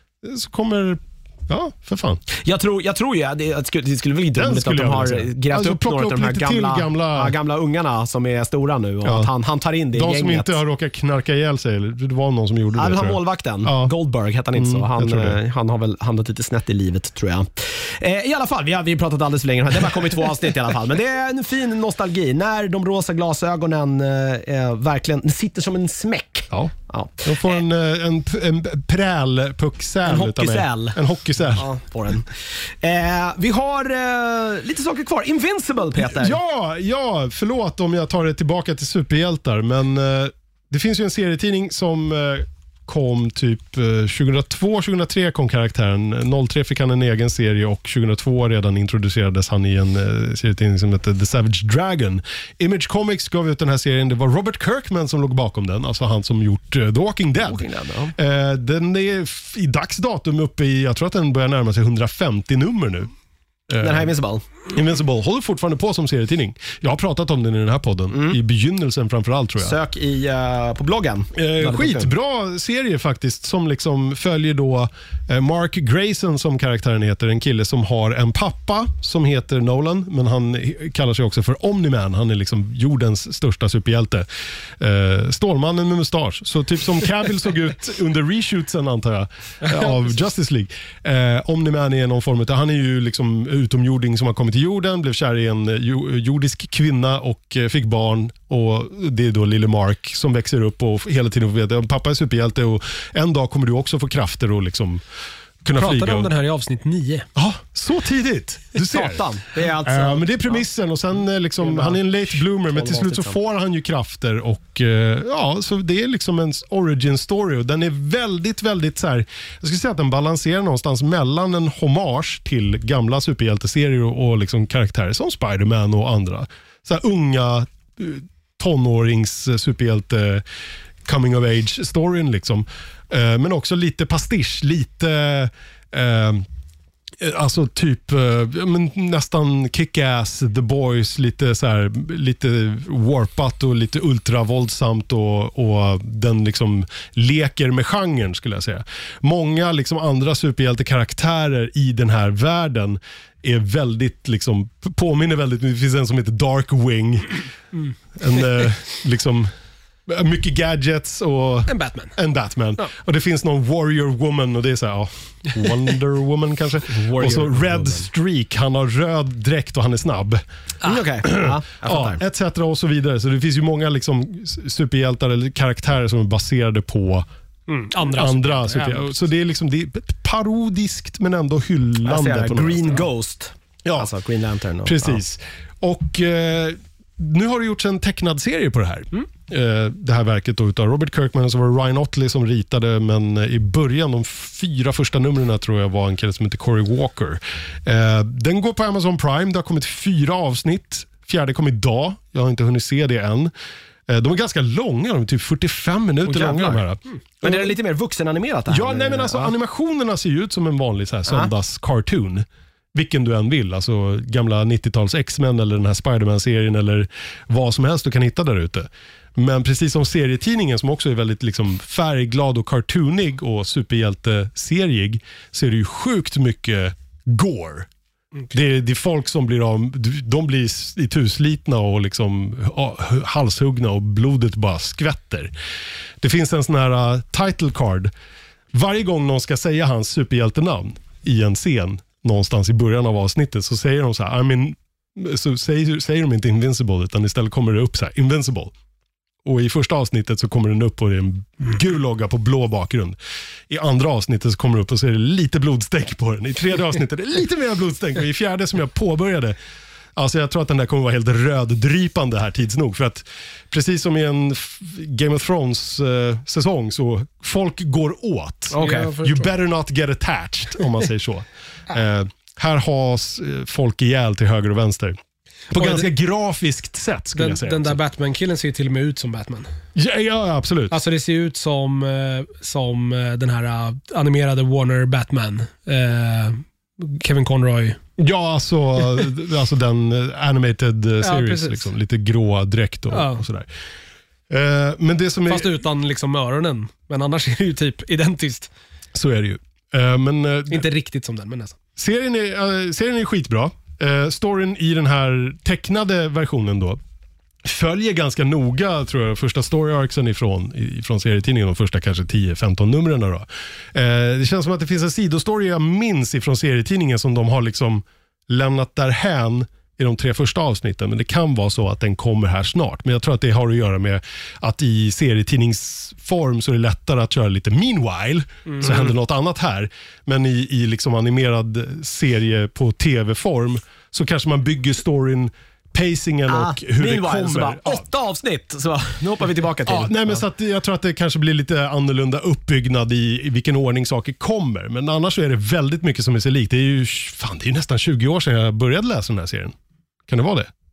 eh, Så kommer Ja, för fan. Jag tror, jag tror ju, att det, jag skulle- det skulle bli Den dumt att skulle de jag har vilja se. grävt Alltså, upp plocka några av upp de här lite till gamla, gamla- ja, gamla ungarna som är stora nu och Ja. att han, han tar in det i De gänget. som inte har råkat knarka ihjäl sig, eller det var någon som gjorde Ja, det. men han tror jag. målvakten, Ja. Goldberg hette han inte så. Mm, jag Han, tror det. eh, han har väl hamnat lite snett i livet tror jag. Eh, I alla fall, vi har, vi har pratat alldeles för länge. om Det här. Det har bara kommit två avsnitt i alla fall. Men det är en fin nostalgi när de rosa glasögonen eh, eh, verkligen sitter som en smäck. Ja. Ja. De får en, eh, en, p- en p- prälpucksäl En utav mig. hockeysäl. En hockeysäl. Ja, på den. Eh, vi har eh, lite saker kvar. Invincible Peter. Ja, ja, förlåt om jag tar det tillbaka till superhjältar, men eh, det finns ju en serietidning som eh, kom typ eh, 2002, 2003 kom karaktären. 03 fick han en egen serie och 2002 redan introducerades han i en eh, serietidning som hette The Savage Dragon. Image Comics gav ut den här serien. Det var Robert Kirkman som låg bakom den, alltså han som gjort eh, The Walking Dead. Walking Dead, ja. Eh, Den är f- i dags datum uppe i, jag tror att den börjar närma sig 150 nummer nu. Eh, Den här Invincible. Invincible håller fortfarande på som serietidning. Jag har pratat om den i den här podden, i begynnelsen framförallt tror jag. Sök i, eh, på bloggen. Eh, Väldigt kul. skitbra serie faktiskt som liksom följer då eh, Mark Grayson som karaktären heter. En kille som har en pappa som heter Nolan men han he- kallar sig också för Omni-Man. Han är liksom jordens största superhjälte. Eh, Stålmannen med mustasch. Så typ som Cavill såg ut under reshootsen antar jag eh, av Justice League. Eh, Omni-Man är någon form av, han är ju liksom utomjording som har kommit till jorden, blev kär i en eh, jo- jordisk kvinna och eh, fick barn och det är då lille Mark som växer upp och hela tiden får veta att pappa är superhjälte och en dag kommer du också få krafter och liksom kunna Pratade flyga. om och- den här i avsnitt 9. Ja, så tidigt! Du ser. Satan. Det är alltså... Ja, Eh, men det är premissen och sen eh, liksom, han är en late bloomer men till slut så får han ju krafter och eh, ja, så det är liksom en origin story och den är väldigt, väldigt så här, jag skulle säga att den balanserar någonstans mellan en hommage till gamla superhjälteserier och, och liksom karaktärer som Spiderman och andra. Så här unga eh, tonårings eh, superhjälte coming of age-storyn liksom. Eh, Men också lite pastisch, lite eh, Eh, Alltså typ eh, ja, men nästan kick-ass, the boys, lite, så här, lite warpat och lite ultravåldsamt och, och den liksom leker med genren skulle jag säga. Många liksom andra superhjältekaraktärer i den här världen är väldigt, liksom, påminner väldigt, det finns en som heter Darkwing. En, eh, liksom, mycket gadgets och En Batman. en Batman. Och det finns någon Warrior Woman och det är så här, ja, Wonder Woman kanske. och så Red Streak, han har röd dräkt och han är snabb. Mm, Okej, ja, jag Ja, fattar. etc. och så vidare. Så det finns ju många liksom, s- superhjältar eller karaktärer som är baserade på Mm. Andra. andra Ja, superhjältar. Så det är liksom det är parodiskt men ändå jag ser hyllande. det. på något sätt. Green Ghost. Ja. Alltså Green Lantern. Och, Precis. Och eh, nu har det gjorts en tecknad serie på det här. Mm. Eh, det här verket då utav Robert Kirkman och så var det Ryan Otley som ritade, men eh, i början, de fyra första numren tror jag var en kille som heter Corey Walker. Eh, den går på Amazon Prime, det har kommit fyra avsnitt. Fjärde kom idag, jag har inte hunnit se det än. Eh, de är ganska långa, de är typ 45 minuter Åh, långa. De jävlar. Mm. här. Ja. Men det är lite mer vuxenanimerat det här? Ja, nu. nej, men alltså, Ja. animationerna ser ju ut som en vanlig så här, söndagscartoon. Vilken du än vill. Alltså gamla 90-tals X-Men eller den här Spiderman-serien eller vad som helst du kan hitta där ute. Men precis som serietidningen som också är väldigt liksom, färgglad och cartoonig och superhjälteserig så är det ju sjukt mycket gore. Det är, det är folk som blir av, de blir ituslitna och liksom ja, halshuggna och blodet bara skvätter. Det finns en sån här uh, title card. Varje gång någon ska säga hans superhjältenamn i en scen någonstans i början av avsnittet så säger de så här, I mean, så säger, säger de inte invincible utan istället kommer det upp så här, invincible. Och i första avsnittet så kommer den upp och det är en gul logga på blå bakgrund. I andra avsnittet så kommer det upp och så är det lite blodstänk på den. I tredje avsnittet är det lite mer blodstänk och i fjärde som jag påbörjade Alltså jag tror att den där kommer vara helt röddrypande här tids nog. För att precis som i en f- Game of Thrones-säsong så folk går åt. Okej. Ja, för- You better not get attached, om man säger så. Eh, här has eh, folk ihjäl till höger och vänster. På Oj, ganska grafiskt sätt skulle Den, jag säga. den där Batman-killen ser ju till och med ut som Batman. ja, ja, absolut. Alltså det ser ju ut som, eh, som eh, den här eh, animerade Warner Batman. Eh, Kevin Conroy. Ja, alltså, alltså den eh, animated eh, series. precis. liksom. Lite grå dräkt och, Ja. och sådär. Eh, men det som är... Fast utan liksom öronen. Men annars är det ju typ identiskt. Så är det ju. Eh, Men eh, Inte riktigt som den, men alltså. nästan. Serien är, eh, serien är skitbra. Eh, storyn i den här tecknade versionen då följer ganska noga tror jag, första story arcsen ifrån, ifrån serietidningen, de första kanske 10-15 numren. Då. Eh, det känns som att det finns en sidostory jag minns ifrån serietidningen som de har liksom lämnat därhän i de tre första avsnitten, men det kan vara så att den kommer här snart. Men jag tror att det har att göra med att i serietidningsform så är det lättare att köra lite meanwhile, så händer något annat här. Men i, i liksom animerad serie på tv-form så kanske man bygger storyn, pacingen Ah, och hur det meanwhile kommer. Så bara, Ja. åtta avsnitt! Så bara, nu hoppar vi tillbaka till. Ja, nej, men så att jag tror att det kanske blir lite annorlunda uppbyggnad i, i vilken ordning saker kommer. Men annars så är det väldigt mycket som är sig likt. Det är ju fan, det är ju nästan 20 år sedan jag började läsa den här serien. Kan det vara det?